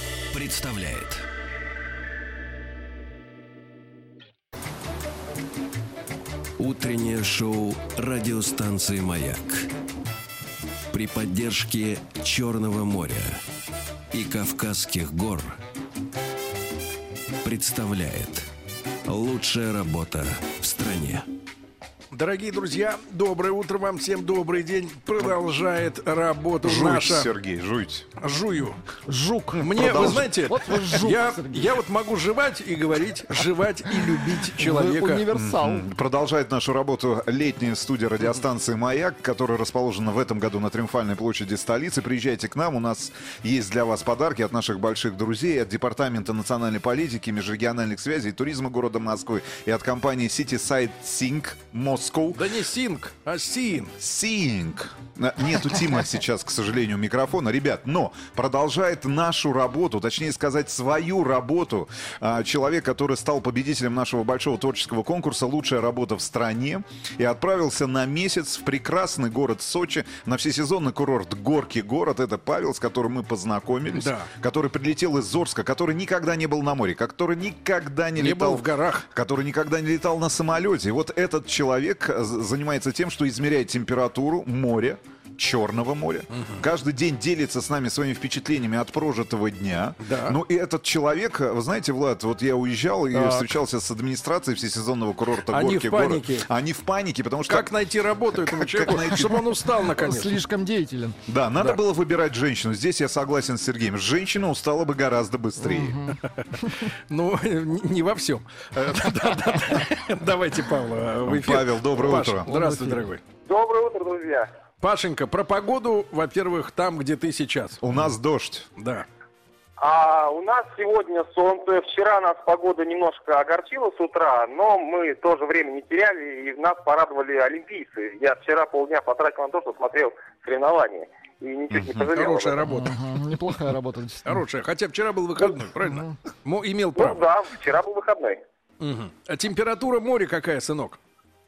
представляет. Утреннее шоу радиостанции «Маяк» при поддержке Черного моря и Кавказских гор представляет лучшая работа в стране. Дорогие друзья, доброе утро вам всем, добрый день. Продолжает работу Жуть, наша Сергей, жуть. жую. Жук. Мне, вы Продолжи. знаете, вот вы жук, я, Сергей. я вот могу жевать и говорить, жевать и любить Вы человека. универсал. Продолжает нашу работу летняя студия радиостанции «Маяк», которая расположена в этом году на Триумфальной площади столицы. Приезжайте к нам, у нас есть для вас подарки от наших больших друзей, от Департамента национальной политики, межрегиональных связей и туризма города Москвы и от компании City Side Sync Moscow. Да не синг, а син. Синг. Нет у Тима сейчас, к сожалению, микрофона. Ребят, но продолжает нашу работу, точнее сказать, свою работу. а, Человек, который стал победителем нашего большого творческого конкурса «Лучшая работа в стране» и отправился на месяц в прекрасный город Сочи, на всесезонный курорт «Горки город». Это Павел, с которым мы познакомились, Да. который прилетел из Орска, который никогда не был на море, который никогда не, Не летал был в горах. который никогда не летал на самолете. И Вот этот человек э, з- занимается тем, что измеряет температуру моря. Черного моря. Каждый день делится с нами своими впечатлениями от прожитого дня. Да. Ну и этот человек, э, вы знаете, Влад, вот я уезжал и Так. встречался с администрацией всесезонного курорта Они Горки в город. панике. Они в панике, потому что... Как найти работу этому Как- как человеку, найти? чтобы он устал наконец? Слишком деятелен. Да, надо Да. было выбирать женщину. Здесь я согласен с Сергеем. Женщина устала бы гораздо быстрее. Ну, не не во всем. Э, Да-да-да. Давайте, Павла, э, в эфир. Павел, доброе Паш, утро. Здравствуй, дорогой. Доброе утро, друзья. Пашенька, про погоду, во-первых, там, где ты сейчас. У нас дождь. Да. А у нас сегодня солнце. Вчера нас погода немножко огорчила с утра, но мы тоже время не теряли, и нас порадовали олимпийцы. Я вчера полдня потратил на то, что смотрел соревнования. И ничуть не пожалел. об Хорошая этом. работа. Ага, ну, Неплохая работа. действительно. Хорошая. Хотя вчера был выходной, правильно? Мо- Имел Ну право. да, вчера был выходной. Мгм. А температура моря какая, сынок?